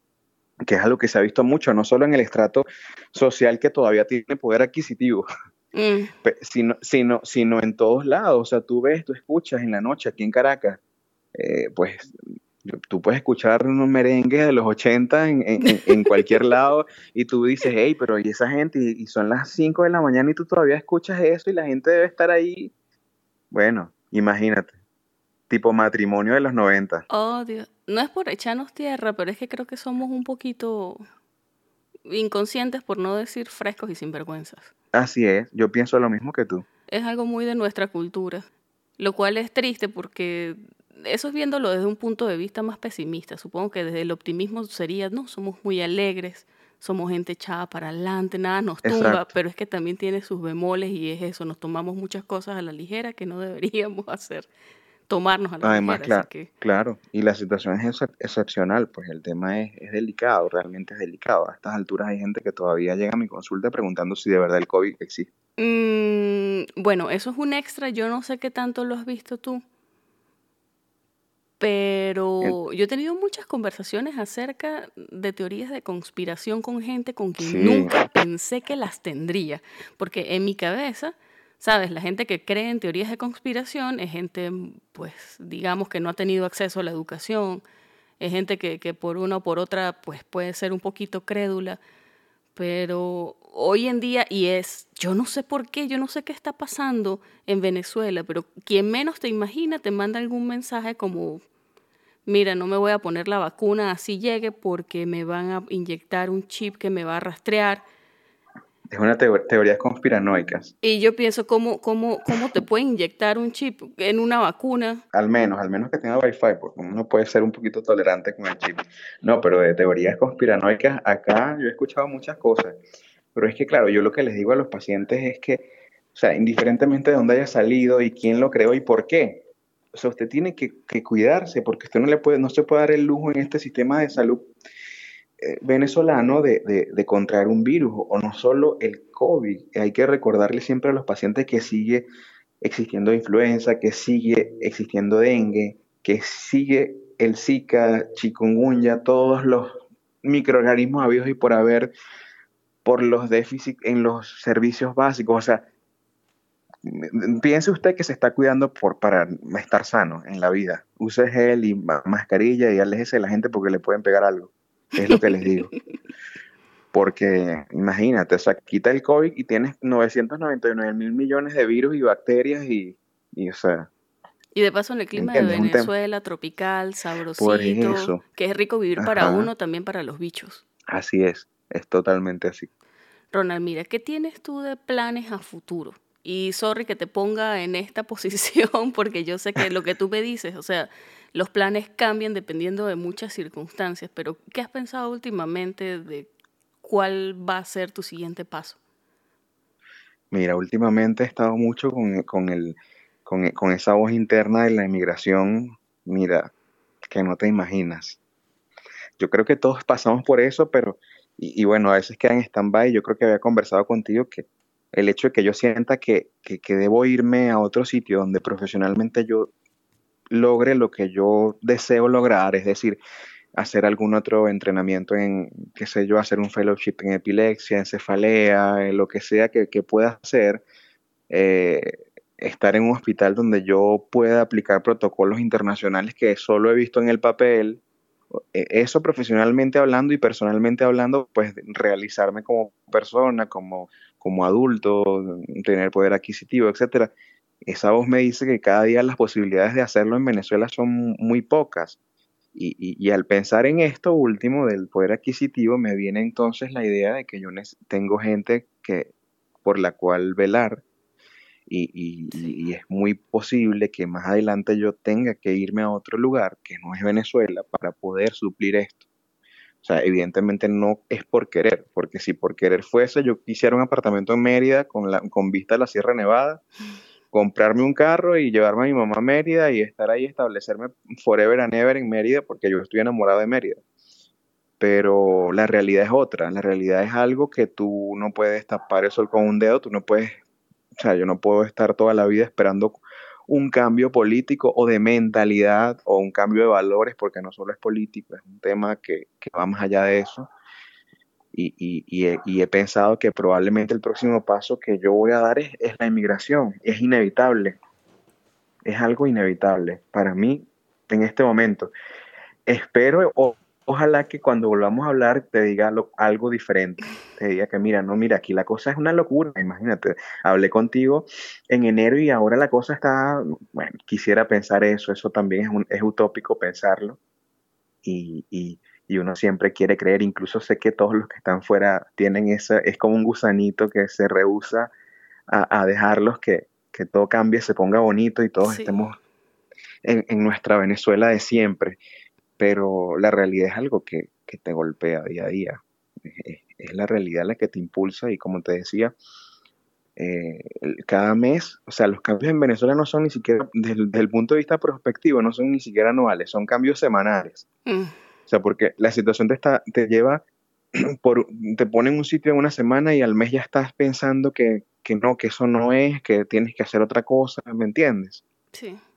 que es algo que se ha visto mucho, no solo en el estrato social que todavía tiene poder adquisitivo, mm. sino, sino, sino en todos lados. O sea, tú ves, tú escuchas en la noche aquí en Caracas, eh, pues tú puedes escuchar unos merengues de los 80 en, en, cualquier lado y tú dices, hey, pero ¿y esa gente? Y, son las 5 de la mañana y tú todavía escuchas eso y la gente debe estar ahí. Bueno, imagínate. Tipo matrimonio de los 90. Oh, Dios. No es por echarnos tierra, pero es que creo que somos un poquito inconscientes, por no decir frescos y sinvergüenzas. Así es, yo pienso lo mismo que tú. Es algo muy de nuestra cultura, lo cual es triste porque eso es viéndolo desde un punto de vista más pesimista. Supongo que desde el optimismo sería, no, somos muy alegres, somos gente echada para adelante, nada nos tumba, pero es que también tiene sus bemoles y es eso, nos tomamos muchas cosas a la ligera que no deberíamos hacer, tomarnos a la Además. Claro, claro, y la situación es excepcional, pues el tema es, es, delicado, realmente es delicado. A estas alturas hay gente que todavía llega a mi consulta preguntando si de verdad el COVID existe. Mm, bueno, eso es un extra, yo no sé qué tanto lo has visto tú. Pero yo he tenido muchas conversaciones acerca de teorías de conspiración con gente con quien nunca pensé que las tendría. Porque en mi cabeza, ¿sabes? La gente que cree en teorías de conspiración es gente, pues, digamos que no ha tenido acceso a la educación, es gente que, que por una o por otra, pues, puede ser un poquito crédula. Pero hoy en día, y es, yo no sé por qué, yo no sé qué está pasando en Venezuela, pero quien menos te imagina te manda algún mensaje como, mira, no me voy a poner la vacuna así llegue porque me van a inyectar un chip que me va a rastrear. Es una teoría conspiranoica. Y yo pienso, ¿cómo, cómo, ¿cómo te pueden inyectar un chip en una vacuna? Al menos, al menos que tenga Wi-Fi, porque uno puede ser un poquito tolerante con el chip. No, pero de teorías conspiranoicas, acá yo he escuchado muchas cosas. Pero es que, claro, yo lo que les digo a los pacientes es que, o sea, indiferentemente de dónde haya salido y quién lo creó y por qué, o sea, usted tiene que, cuidarse porque usted no, le puede, no se puede dar el lujo en este sistema de salud venezolano de, de, contraer un virus o no solo el COVID. Hay que recordarle siempre a los pacientes que sigue existiendo influenza, que sigue existiendo dengue, que sigue el Zika, chikungunya, todos los microorganismos habidos y por haber por los déficits en los servicios básicos. O sea, piense usted que se está cuidando por, para estar sano en la vida. Use gel y mascarilla y aléjese de la gente porque le pueden pegar algo. Es lo que les digo. Porque imagínate, o sea, quita el COVID y tienes 999 mil millones de virus y bacterias y, y o sea... Y de paso en el clima de Venezuela, tropical, sabrosito, que es rico vivir para uno, también para los bichos. Así es, es totalmente así. Ronald, mira, ¿qué tienes tú de planes a futuro? Y sorry que te ponga en esta posición porque yo sé que lo que tú me dices, o sea, los planes cambian dependiendo de muchas circunstancias, pero ¿qué has pensado últimamente de cuál va a ser tu siguiente paso? Mira, últimamente he estado mucho con, con, el, con, con esa voz interna de la inmigración, mira, que no te imaginas. Yo creo que todos pasamos por eso, pero, y, bueno, a veces quedan en stand-by. Yo creo que había conversado contigo que el hecho de que yo sienta que, debo irme a otro sitio donde profesionalmente yo logre lo que yo deseo lograr, es decir, hacer algún otro entrenamiento en, qué sé yo, hacer un fellowship en epilepsia, en cefalea, en lo que sea que, pueda hacer, eh, estar en un hospital donde yo pueda aplicar protocolos internacionales que solo he visto en el papel, e, eso profesionalmente hablando y personalmente hablando, pues realizarme como persona, como, como adulto, tener poder adquisitivo, etcétera. Esa voz me dice que cada día las posibilidades de hacerlo en Venezuela son muy pocas. Y, y, al pensar en esto último del poder adquisitivo, me viene entonces la idea de que yo tengo gente que, por la cual velar y, y, es muy posible que más adelante yo tenga que irme a otro lugar que no es Venezuela para poder suplir esto. O sea, evidentemente no es por querer, porque si por querer fuese, yo quisiera un apartamento en Mérida con, la, con vista a la Sierra Nevada, comprarme un carro y llevarme a mi mamá a Mérida y estar ahí, establecerme forever and ever en Mérida, porque yo estoy enamorado de Mérida. Pero la realidad es otra, la realidad es algo que tú no puedes tapar el sol con un dedo, tú no puedes o sea, yo no puedo estar toda la vida esperando un cambio político o de mentalidad o un cambio de valores, porque no solo es político, es un tema que, va más allá de eso. Y, he, pensado que probablemente el próximo paso que yo voy a dar es, la inmigración. Es inevitable. Es algo inevitable para mí en este momento. Espero o ojalá que cuando volvamos a hablar te diga algo diferente, te diga que mira, no, mira, aquí la cosa es una locura, imagínate, hablé contigo en enero y ahora la cosa está, bueno, quisiera pensar eso, eso también es, un, es utópico pensarlo y, y, uno siempre quiere creer, incluso sé que todos los que están fuera tienen esa, es como un gusanito que se rehúsa a, a dejarlos que, que, todo cambie, se ponga bonito y todos estemos en, en nuestra Venezuela de siempre pero la realidad es algo que, te golpea día a día. Es, la realidad la que te impulsa y como te decía, eh, cada mes, o sea, los cambios en Venezuela no son ni siquiera, desde, el punto de vista prospectivo, no son ni siquiera anuales, son cambios semanales. Mm. O sea, porque la situación te, está, te lleva, por, te pone en un sitio en una semana y al mes ya estás pensando que, que no, que eso no es, que tienes que hacer otra cosa, ¿me entiendes? Sí.